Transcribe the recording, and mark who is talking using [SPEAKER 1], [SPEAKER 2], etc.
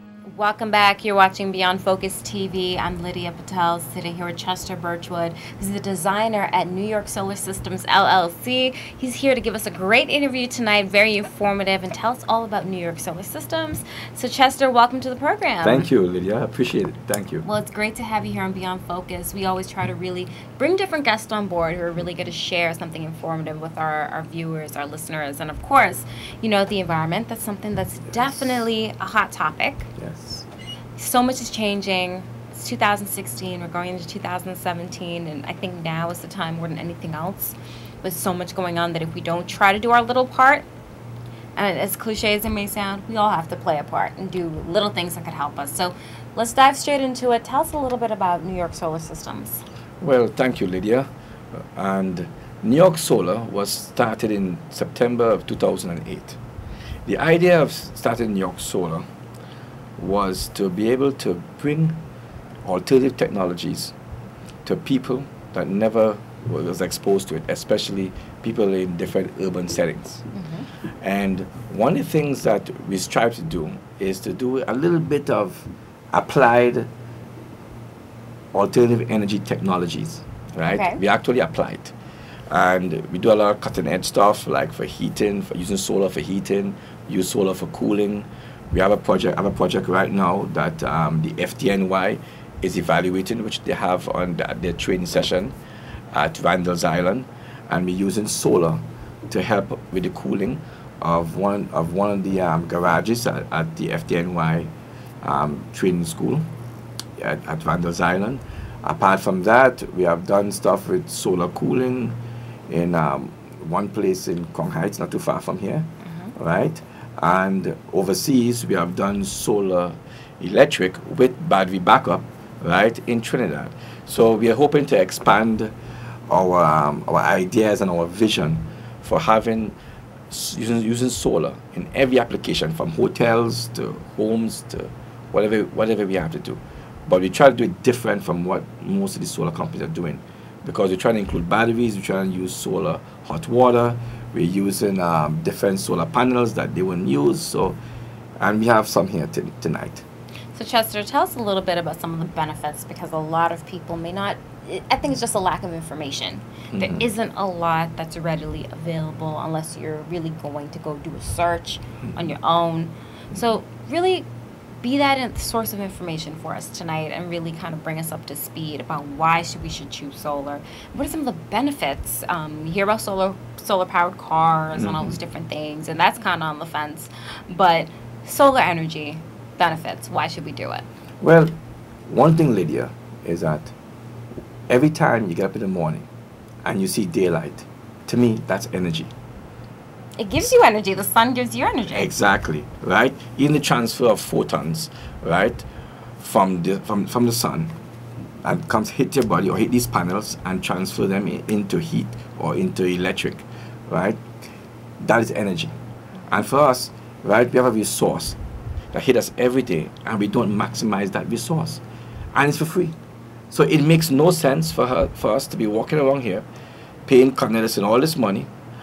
[SPEAKER 1] Welcome back. You're watching Beyond Focus TV. I'm Lydia Patel, sitting here with Chester Birchwood, who's the designer at New York Solar Systems LLC. He's here to give us a great interview tonight, very informative, and tell us all about New York Solar Systems. So, Chester, welcome to the program.
[SPEAKER 2] Thank you, Lydia. I appreciate it. Thank you.
[SPEAKER 1] Well, it's great to have you here on Beyond Focus. We always try to really bring different guests on board who are really going to share something informative with our, our viewers, our listeners, and of course, you know, the environment. That's something that's yes. definitely a hot topic.
[SPEAKER 2] Yes
[SPEAKER 1] so much is changing. It's 2016, we're going into 2017, and I think now is the time more than anything else. With so much going on that if we don't try to do our little part, and as cliche as it may sound, we all have to play a part and do little things that could help us. So let's dive straight into it. Tell us a little bit about New York Solar Systems.
[SPEAKER 2] Well, thank you, Lydia. And New York Solar was started in September of 2008. The idea of starting New York Solar was to be able to bring alternative technologies to people that never was exposed to it, especially people in different urban settings. Mm-hmm. And one of the things that we strive to do is to do a little bit of applied alternative energy technologies, right? Okay. We actually apply it. And we do a lot of cutting edge stuff like for heating, for using solar for heating, use solar for cooling, we have a project. Have a project right now that um, the FDNY is evaluating, which they have on the, their training session at Randall's Island, and we're using solar to help with the cooling of one of one of the um, garages at, at, the FDNY um, training school at, at Randall's Island. Apart from that, we have done stuff with solar cooling in um, one place in Crown Heights, not too far from here, mm-hmm. right? And overseas, we have done solar electric with battery backup, right, in Trinidad. So we are hoping to expand our, um, our ideas and our vision for having using, using solar in every application from hotels to homes to whatever, whatever we have to do. But we try to do it different from what most of the solar companies are doing because we're trying to include batteries, we're trying to use solar hot water, we're using um, different solar panels that they wouldn't use. So, and we have some here t- tonight.
[SPEAKER 1] So, Chester, tell us a little bit about some of the benefits because a lot of people may not. I think it's just a lack of information. Mm-hmm. There isn't a lot that's readily available unless you're really going to go do a search mm-hmm. on your own. So, really be that source of information for us tonight and really kind of bring us up to speed about why should we should choose solar. What are some of the benefits? Um, you hear about solar solar powered cars mm-hmm. and all those mm-hmm. different things, and that's kind of on the fence. But solar energy benefits. Why should we do it?
[SPEAKER 2] Well, one thing, Lydia, is that every time you get up in the morning and you see daylight, to me that's energy.
[SPEAKER 1] It gives you energy. The sun gives you energy.
[SPEAKER 2] Exactly, right? In the transfer of photons, right, from the from, from the sun, and comes hit your body or hit these panels and transfer them in, into heat or into electric, right? That is energy. And for us, right, we have a resource that hit us every day, and we don't maximize that resource, and it's for free. So it makes no sense for her for us to be walking along here, paying Cornelis all this money,